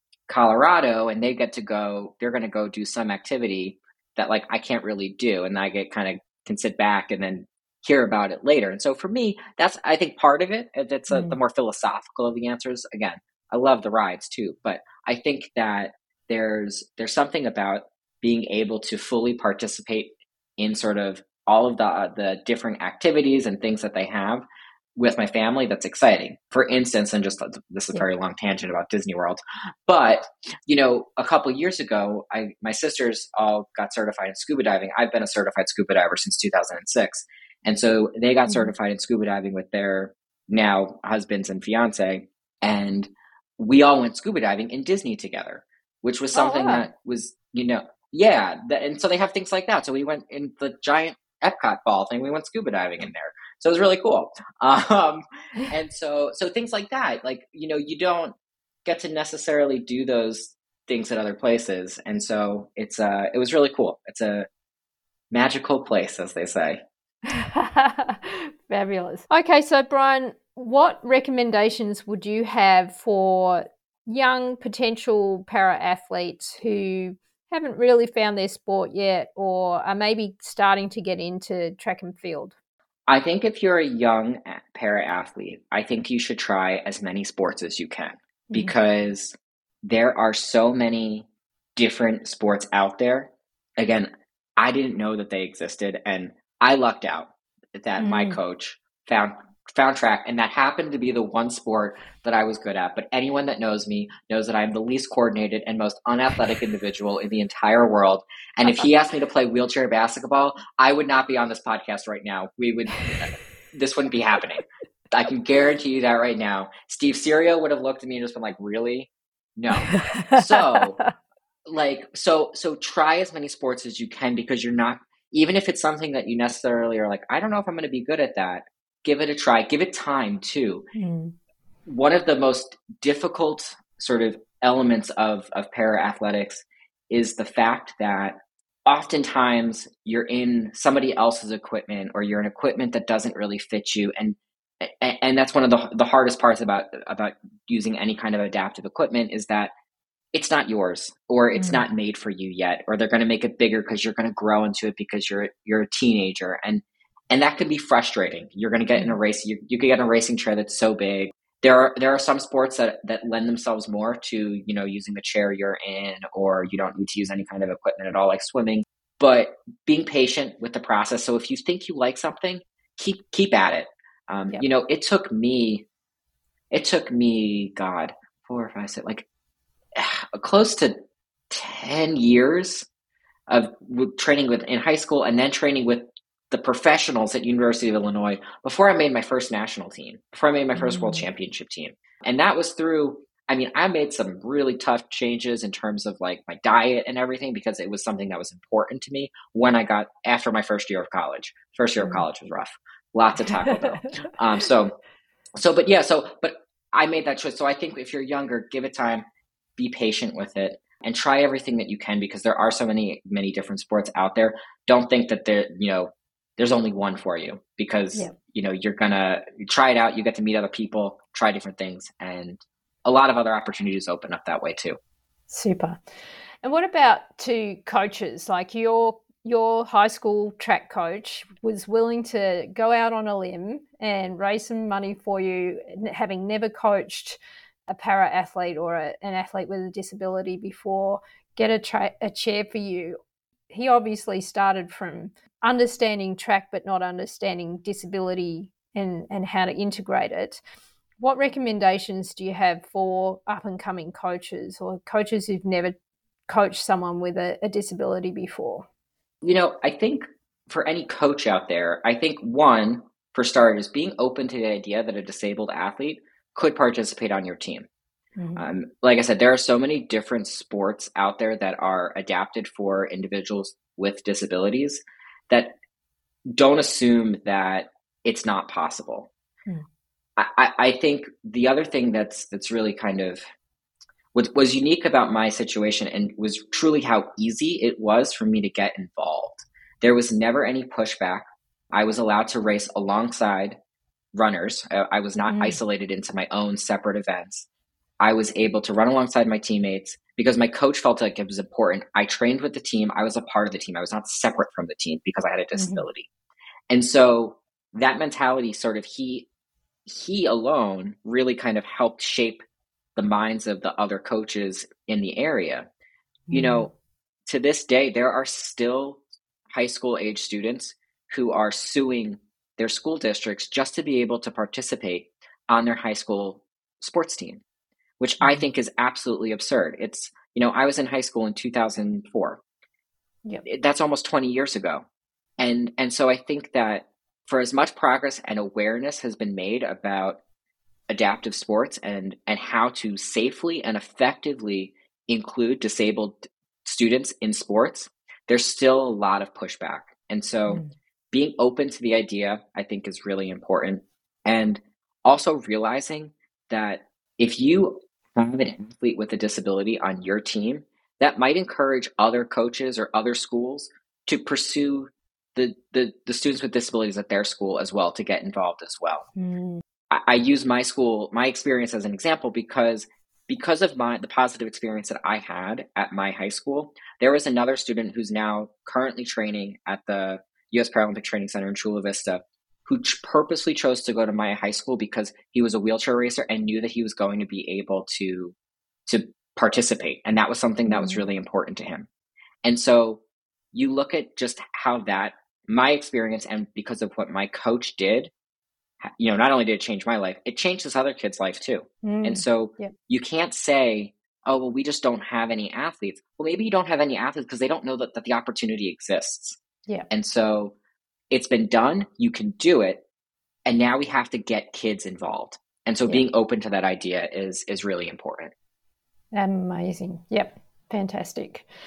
Colorado and they get to go, they're going to go do some activity that like I can't really do. And I get kind of can sit back and then hear about it later. And so for me, that's, I think part of it, that's a, mm. the more philosophical of the answers. Again, I love the rides too, but I think that there's there's something about being able to fully participate in sort of all of the uh, the different activities and things that they have with my family that's exciting. For instance, and just this is a very long tangent about Disney World, but you know, a couple years ago, I my sisters all got certified in scuba diving. I've been a certified scuba diver since 2006, and so they got mm-hmm. certified in scuba diving with their now husbands and fiance, and we all went scuba diving in Disney together which was oh, something oh, wow. that was, you know, yeah. And so they have things like that. So we went in the giant Epcot ball thing. We went scuba diving in there. So it was really cool. Um, and so, so things like that, like, you know, you don't get to necessarily do those things at other places. And so it's, uh, it was really cool. It's a magical place, as they say. Fabulous. Okay. So Brian, what recommendations would you have for young potential para athletes who haven't really found their sport yet or are maybe starting to get into track and field? I think if you're a young para athlete, I think you should try as many sports as you can mm-hmm. because there are so many different sports out there. Again, I didn't know that they existed and I lucked out that mm. my coach found found track, and that happened to be the one sport that I was good at. But anyone that knows me knows that I'm the least coordinated and most unathletic individual in the entire world. And if he asked me to play wheelchair basketball, I would not be on this podcast right now. We would, this wouldn't be happening. I can guarantee you that right now. Steve Serio would have looked at me and just been like, "Really? No." So, like, so so try as many sports as you can because you're not even if it's something that you necessarily are like, I don't know if I'm going to be good at that give it a try, give it time too. Mm. One of the most difficult sort of elements of, of para athletics is the fact that oftentimes you're in somebody else's equipment or you're in equipment that doesn't really fit you and and that's one of the the hardest parts about about using any kind of adaptive equipment is that it's not yours or it's mm not made for you yet or they're going to make it bigger because you're going to grow into it because you're you're a teenager and and that can be frustrating. You're going to get in a mm-hmm. race. You, you could get in a racing chair that's so big. There are there are some sports that that lend themselves more to you know using the chair you're in, or you don't need to use any kind of equipment at all, like swimming. But being patient with the process. So if you think you like something, keep keep at it. Um, yep. You know, it took me, it took me, God, four or five, six, like close to ten years of training with in high school, and then training with the professionals at University of Illinois before I made my first national team, before I made my 1st mm-hmm. world mm. championship team. And that was through I mean, I made some really tough changes in terms of like my diet and everything because it was something that was important to me when I got after my first year of college. First year of mm. college was rough. Lots of Taco Bell. um, so, so, but yeah, so, but I made that choice. So I think if you're younger, give it time, be patient with it, and try everything that you can because there are so many, many different sports out there. Don't think that they're, you know, there's only one for you because yeah. you know you're gonna try it out you get to meet other people try different things and a lot of other opportunities open up that way too. Super. And what about to coaches? Like your your high school track coach was willing to go out on a limb and raise some money for you having never coached a para athlete or a, an athlete with a disability before get a, tra- a chair for you he obviously started from understanding track but not understanding disability and, and how to integrate it. What recommendations do you have for up and coming coaches or coaches who've never coached someone with a, a disability before? You know, I think for any coach out there, I think one, for starters, being open to the idea that a disabled athlete could participate on your team. Mm-hmm. Um, like I said, there are so many different sports out there that are adapted for individuals with disabilities that don't assume that it's not possible. Mm. I, I think the other thing that's that's really kind of what was unique about my situation and was truly how easy it was for me to get involved. There was never any pushback. I was allowed to race alongside runners. I was not mm. isolated into my own separate events. I was able to run alongside my teammates because my coach felt like it was important. I trained with the team. I was a part of the team. I was not separate from the team because I had a mm-hmm. disability. Mm-hmm. And so that mentality sort of he he alone really kind of helped shape the minds of the other coaches in the area. Mm-hmm. You know, to this day there are still high school age students who are suing their school districts just to be able to participate on their high school sports team which I mm-hmm. think is absolutely absurd. It's, you know, I was in high school in 2004. Yep. That's almost 20 years ago. And and so I think that for as much progress and awareness has been made about adaptive sports and and how to safely and effectively include disabled students in sports, there's still a lot of pushback. And so mm. being open to the idea I think is really important and also realizing that if you have an athlete with a disability on your team, that might encourage other coaches or other schools to pursue the, the, the students with disabilities at their school as well to get involved as well. Mm. I, I use my school, my experience as an example because because of my the positive experience that I had at my high school, there was another student who's now currently training at the U.S. Paralympic Training Center in Chula Vista, who purposely chose to go to my high school because he was a wheelchair racer and knew that he was going to be able to to participate and that was something that was mm-hmm. really important to him and so you look at just how that my experience and because of what my coach did you know, not only did it change my life, it changed this other kid's life too. Mm. And so you can't say, oh, well, we just don't have any athletes. Well, maybe you don't have any athletes because they don't know that, that the opportunity exists. Yeah. And so it's been done, you can do it, and now we have to get kids involved. And so Yeah. being open to that idea is is really important. Amazing. Yep. Fantastic.